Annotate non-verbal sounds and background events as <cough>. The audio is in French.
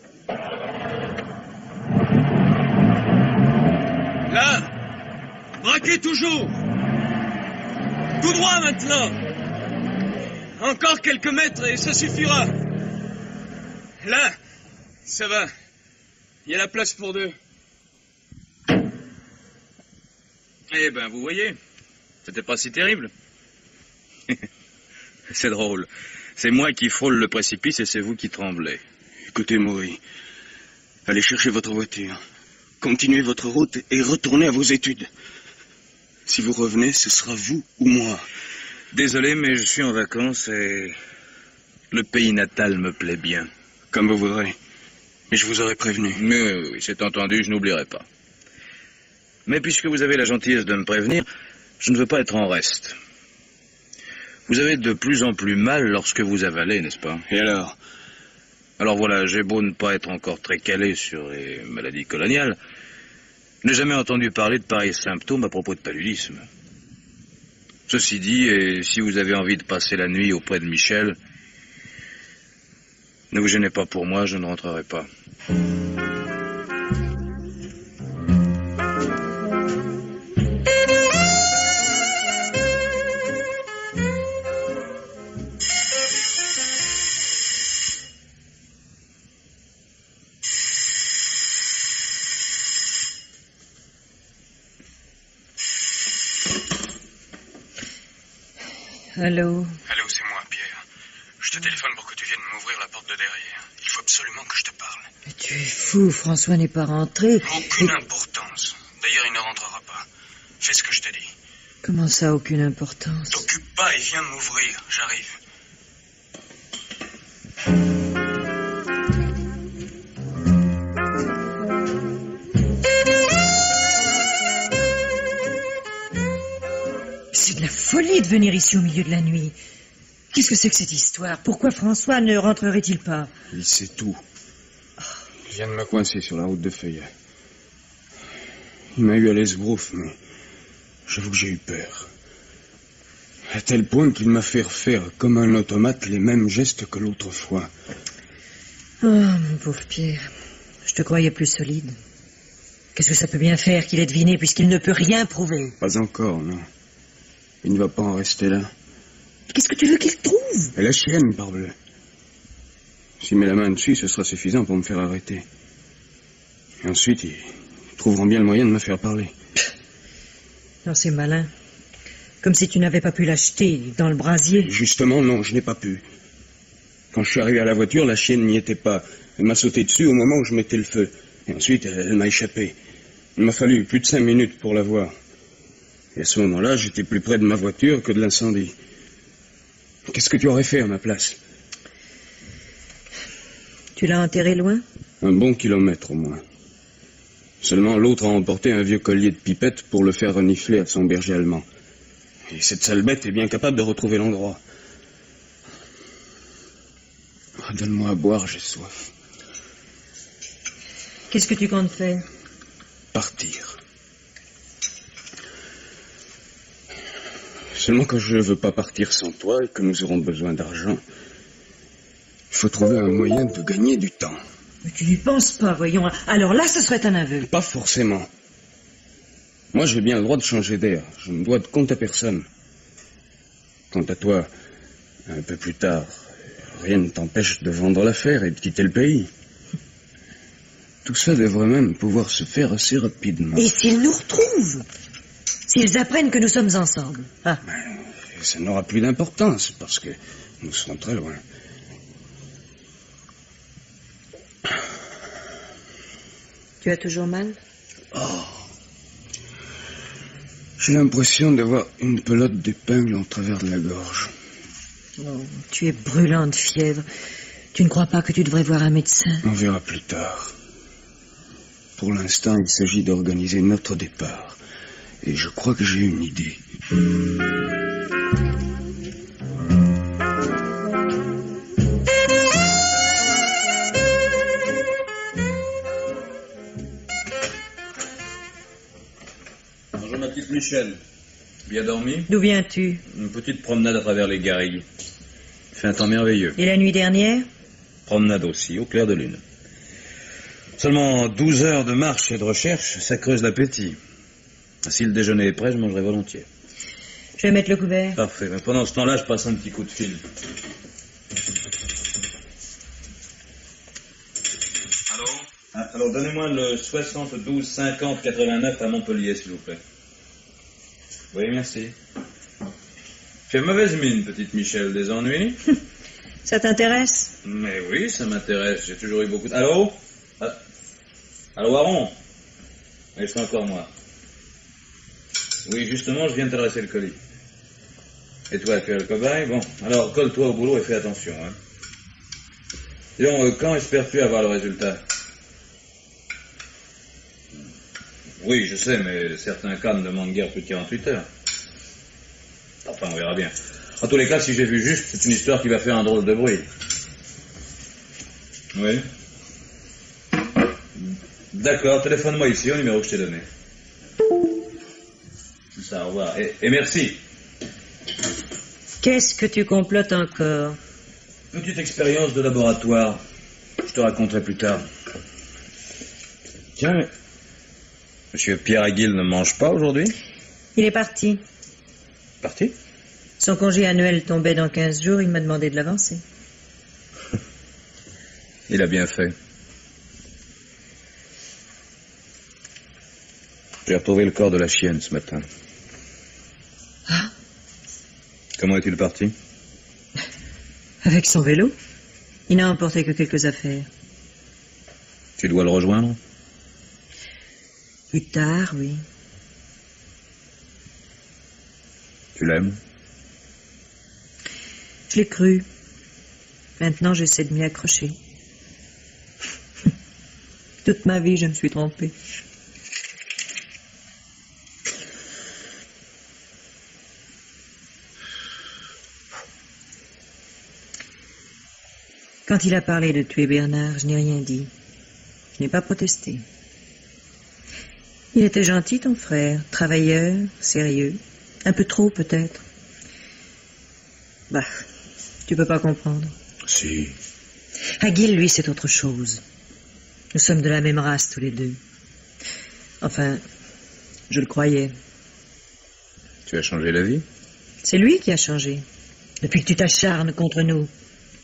Là Braquez toujours Tout droit maintenant Encore quelques mètres et ça suffira. Là Ça va. Il y a la place pour deux. Eh ben, vous voyez, c'était pas si terrible. <laughs> c'est drôle. C'est moi qui frôle le précipice et c'est vous qui tremblez. Écoutez, Maury, allez chercher votre voiture. Continuez votre route et retournez à vos études. Si vous revenez, ce sera vous ou moi. Désolé, mais je suis en vacances et le pays natal me plaît bien. Comme vous voudrez. Mais je vous aurais prévenu. Mais oui, c'est entendu, je n'oublierai pas. Mais puisque vous avez la gentillesse de me prévenir, je ne veux pas être en reste. Vous avez de plus en plus mal lorsque vous avalez, n'est-ce pas? Et alors? Alors voilà, j'ai beau ne pas être encore très calé sur les maladies coloniales, je n'ai jamais entendu parler de pareils symptômes à propos de paludisme. Ceci dit, et si vous avez envie de passer la nuit auprès de Michel, ne vous gênez pas pour moi, je ne rentrerai pas. Allô Allô, c'est moi, Pierre. Je te téléphone pour que tu viennes m'ouvrir la porte de derrière. Il faut absolument que je te parle. Mais Tu es fou, François n'est pas rentré. Aucune Et- importance. D'ailleurs, il ne rentrera pas. Fais ce que je te dis. Comment ça, aucune importance? T'occupe pas et viens m'ouvrir. J'arrive. Folie de venir ici au milieu de la nuit. Qu'est-ce que c'est que cette histoire? Pourquoi François ne rentrerait-il pas? Il sait tout. Il vient de me coincer sur la route de Feuillet. Il m'a eu à l'esbrouf, mais j'avoue que j'ai eu peur. À tel point qu'il m'a fait refaire comme un automate les mêmes gestes que l'autre fois. Oh, mon pauvre Pierre, je te croyais plus solide. Qu'est-ce que ça peut bien faire qu'il ait deviné puisqu'il ne peut rien prouver? Pas encore, non. Il ne va pas en rester là. Qu'est-ce que tu veux qu'il trouve? Et la chienne, parbleu. S'il met la main dessus, ce sera suffisant pour me faire arrêter. Et ensuite, ils trouveront bien le moyen de me faire parler. Non, c'est malin. Comme si tu n'avais pas pu l'acheter dans le brasier. Justement, non, je n'ai pas pu. Quand je suis arrivé à la voiture, la chienne n'y était pas. Elle m'a sauté dessus au moment où je mettais le feu. Et ensuite, elle, elle m'a échappé. Il m'a fallu plus de cinq minutes pour la voir. Et à ce moment-là, j'étais plus près de ma voiture que de l'incendie. Qu'est-ce que tu aurais fait à ma place? Tu l'as enterré loin? Un bon kilomètre au moins. Seulement l'autre a emporté un vieux collier de pipette pour le faire renifler à son berger allemand. Et cette sale bête est bien capable de retrouver l'endroit. Ah, Donne-moi à boire, j'ai soif. Qu'est-ce que tu comptes faire? Partir. Seulement quand je ne veux pas partir sans toi et que nous aurons besoin d'argent, il faut trouver un moyen de gagner du temps. Mais tu n'y penses pas, voyons. Alors là, ce serait un aveu. Pas forcément. Moi, j'ai bien le droit de changer d'air. Je ne dois de compte à personne. Quant à toi, un peu plus tard, rien ne t'empêche de vendre l'affaire et de quitter le pays. Tout ça devrait même pouvoir se faire assez rapidement. Et s'ils nous retrouvent S'ils apprennent que nous sommes ensemble Ah, Et ça n'aura plus d'importance parce que nous serons très loin. tu as toujours mal? J'ai l'impression d'avoir une pelote d'épingle en travers de la gorge. Oh, Tu es brûlant de fièvre. Tu ne crois pas que tu devrais voir un médecin? On verra plus tard. Pour l'instant, il s'agit d'organiser notre départ. Et je crois que j'ai une idée. Bonjour ma petite Michel. Bien dormi? D'où viens-tu? Une petite promenade à travers les garrigues. Il fait un temps merveilleux. Et la nuit dernière? Promenade aussi, au clair de lune. Seulement 12 heures de marche et de recherche, ça creuse l'appétit. Si le déjeuner est prêt, je mangerai volontiers. Je vais mettre le couvert. Parfait. Mais pendant ce temps-là, je passe un petit coup de fil. Allô ah, Alors, donnez-moi le 72 50 89 à Montpellier, s'il vous plaît. Oui, merci. Fais mauvaise mine, petite Michel. Des ennuis <laughs> Ça t'intéresse? Mais oui, ça m'intéresse. J'ai toujours eu beaucoup de... Allô? Ah. Allô, Aaron? Oui, c'est encore moi. Oui, justement, je viens de t'adresser le colis. Et toi, tu as le cobaye? Bon, alors colle-toi au boulot et fais attention. Hein. Disons, euh, quand espères-tu avoir le résultat? Oui, je sais, mais certains cas ne demandent guère plus de 48 heures. Enfin, on verra bien. En tous les cas, si j'ai vu juste, c'est une histoire qui va faire un drôle de bruit. Oui. D'accord, téléphone-moi ici au numéro que je t'ai donné. Ça, au revoir. Et, et merci. Qu'est-ce que tu complotes encore? Petite expérience de laboratoire. Je te raconterai plus tard. Tiens, Monsieur Pierre Aguil ne mange pas aujourd'hui? Il est parti. Parti? Son congé annuel tombait dans 15 jours, il m'a demandé de l'avancer. <laughs> Il a bien fait. J'ai retrouvé le corps de la chienne ce matin. Ah Comment est-il parti <laughs> Avec son vélo Il n'a emporté que quelques affaires. Tu dois le rejoindre Plus tard, oui. Tu l'aimes Je l'ai cru. Maintenant, j'essaie de m'y accrocher. <laughs> Toute ma vie, je me suis trompée. Quand il a parlé de tuer Bernard, je n'ai rien dit. Je n'ai pas protesté. Il était gentil, ton frère, travailleur, sérieux. Un peu trop, peut-être. Bah, tu peux pas comprendre. Si. Aguil, lui, c'est autre chose. Nous sommes de la même race, tous les deux. Enfin, je le croyais. Tu as changé la vie C'est lui qui a changé. Depuis que tu t'acharnes contre nous.